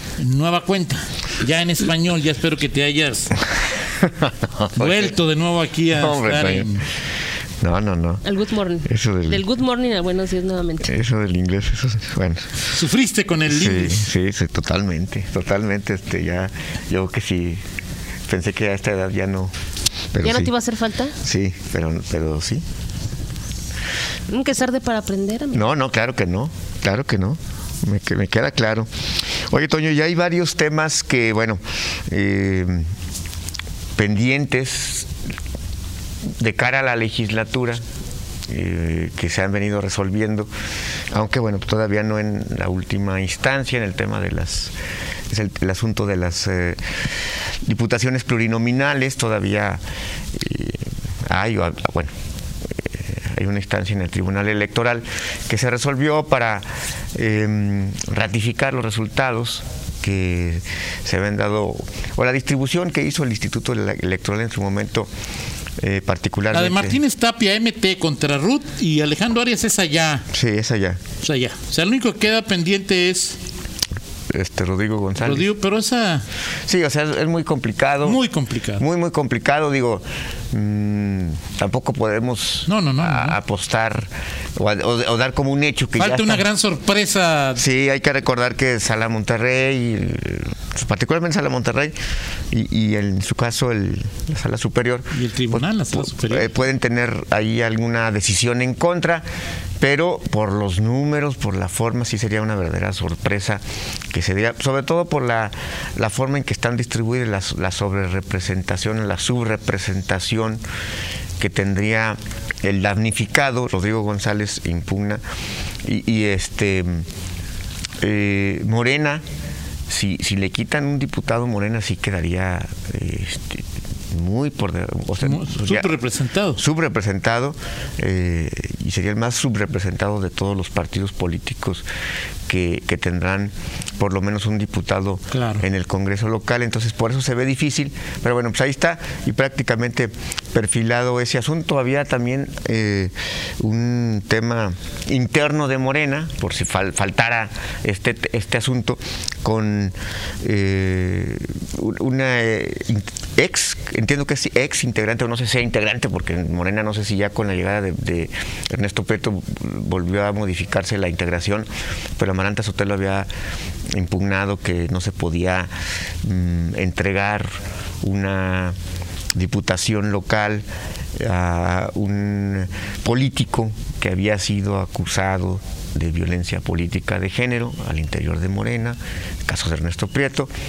Nueva Cuenta, ya en español, ya espero que te hayas vuelto de nuevo aquí a No, hombre, estar señor. en- No, no, no. Al good morning. Eso del- good morning al buenos días nuevamente. Eso del inglés, eso es bueno. Sufriste con el Sí, libro. sí, sí, totalmente, totalmente. Este, ya, yo que sí, pensé que a esta edad ya no. Pero ¿Ya no sí. te iba a hacer falta? Sí, pero, pero sí. Nunca es tarde para aprender, amigo. No, no, claro que no, claro que no. Me, que- me queda claro. Oye, Toño, ya hay varios temas que, bueno, eh, pendientes de cara a la legislatura. eh, que se han venido resolviendo, aunque bueno, todavía no en la última instancia en el tema de las, es el, el asunto de las eh, diputaciones plurinominales, todavía eh, hay, o- bueno, eh, hay una instancia en el Tribunal Electoral que se resolvió para eh, ratificar los resultados que se habían dado, o la distribución que hizo el Instituto Ele- Electoral en su momento eh, particularmente. La de Martínez Tapia, MT contra Ruth y Alejandro Arias es allá. Sí, es allá. O sea, ya. O sea, lo único que queda pendiente es. Este, Rodrigo González. Lo digo, pero esa. Sí, o sea, es es muy complicado. Muy complicado. Muy, muy complicado, digo. mm, tampoco podemos No, no, no, a- no. apostar o, a- o- o dar como un hecho que ya Falta una está. gran sorpresa. Sí, hay que recordar que Sala Monterrey, eh, particularmente Sala Monterrey, y, y en su caso el, la Sala Superior. Y el tribunal, la sala pu- superior. eh, pueden tener ahí alguna decisión en contra, pero por los números, por la forma, sí sería una verdadera sorpresa que se diera, sobre todo por la, la forma en que están distribuidas las- la, sobrerepresentación, la subrepresentación que tendría el damnificado, Rodrigo González impugna, y, y este eh, Morena, si, si le quitan un diputado Morena, sí quedaría eh, este, muy por de- o sea, mu- pues, ya- Subrepresentado. subrepresentado eh, y sería el más subrepresentado de todos los partidos políticos que, que tendrán por lo menos un diputado Claro. en el Congreso local. Entonces, por eso se ve difícil. Pero bueno, pues ahí está y prácticamente perfilado ese asunto. Había también eh, un tema interno de Morena, por si fal- faltara este, este asunto, con eh, un- una eh, in- ex, entiendo que es ex integrante, o no sé si sea integrante, porque en Morena no sé si ya con la llegada de, de Ernesto Prieto volvió a modificarse la integración, pero Amaranta Sotelo había impugnado que no se podía mm, entregar una diputación local a un político que había sido acusado de violencia política de género al interior de Morena, el caso de Ernesto Prieto,